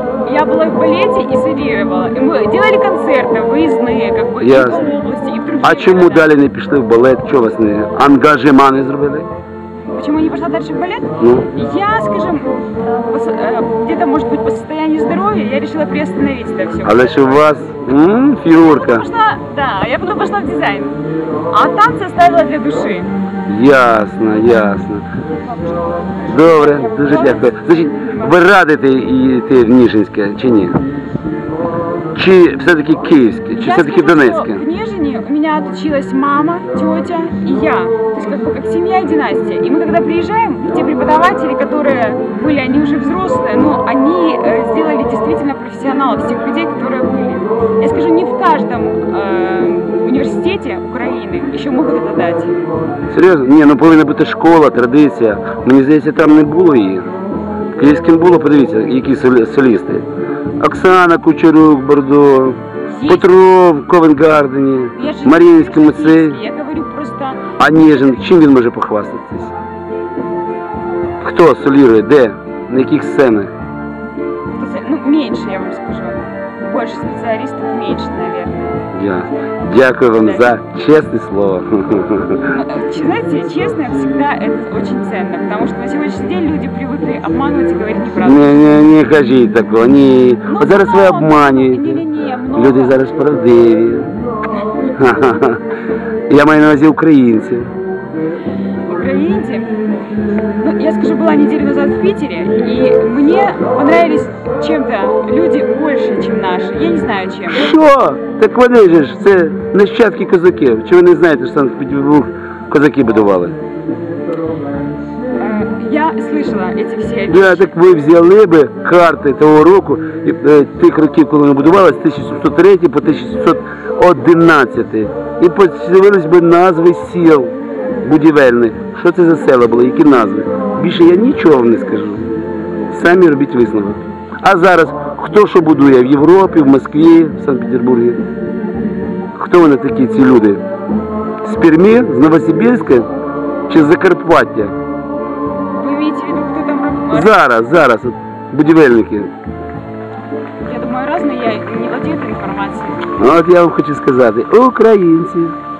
Я была в балете и солировала. И мы делали концерты выездные, как бы, Ясно. и в области, и в других А чему городах. далі не пішли в балет? Что вас не ангажема сделали. Почему я не пошла дальше в балет? Ну. Я, скажем, э, где-то, может быть, решила приостановить это все. А значит у вас фигурка. Я да, я потом пошла в дизайн. А танцы оставила для души. Ясно, ясно. Добре, дуже дякую. Значить, ви радите йти в Ніжинське чи ні? Чи все-таки киевский, чи все-таки донецкий? В Нижине у меня отучилась мама, тетя и я. То есть как бы как семья и династия. И мы когда приезжаем, те преподаватели, которые были, они уже взрослые, но они людей, которые были. Я скажу, не в каждом э, университете Украины еще могут это дать. Серьезно? Ні, ну повинна бути школа, традиція. Мені здається, там не було її. Київським було, подивіться, які солі- солісти. Оксана Кучерюк, Бордо, Петров Ковенгардені, Я же Мар'їнський говорю, Я говорю просто А Ніжин, чим він може похвастатись? Хто солірує? Де? На яких сценах? ну, менше, я вам скажу. больше специалистов, меньше, наверное. Я. Дякую вам да. за честное слово. Э, знаете, честное всегда это очень ценно, потому что на сегодняшний день люди привыкли обманывать и говорить неправду. Не, не, не ходи такого, не. Ну, вот зараз ви обманюєте. Люди зараз правдиві. Я маю на увазі українців. Українців? Ну, я скажу, была неделю назад в Питере, и мне понравились чем-то люди больше, чем наши. Я не знаю, чем. Що? Так вони же ж, це нащадки козаків. Чи ви не знаєте, що Санкт-Петербург козаки будували? Э, я слышала эти все Да, так ви взяли би карти того року, і, е, тих років, коли вони будувалися, з 1703 по 1711, і подивились би назви сіл будівельних. Що це за села були, які назви? Більше я нічого не скажу. Самі робіть висновок. А зараз хто що будує в Європі, в Москві, в Санкт-Петербургі? Хто вони такі, ці люди? З Пірмі, з Новосибірська чи з Закарпаття? Ви маєте хто там робить. Зараз, зараз, будівельники. Я думаю, разне я не владію інформацією. От я вам хочу сказати, українці.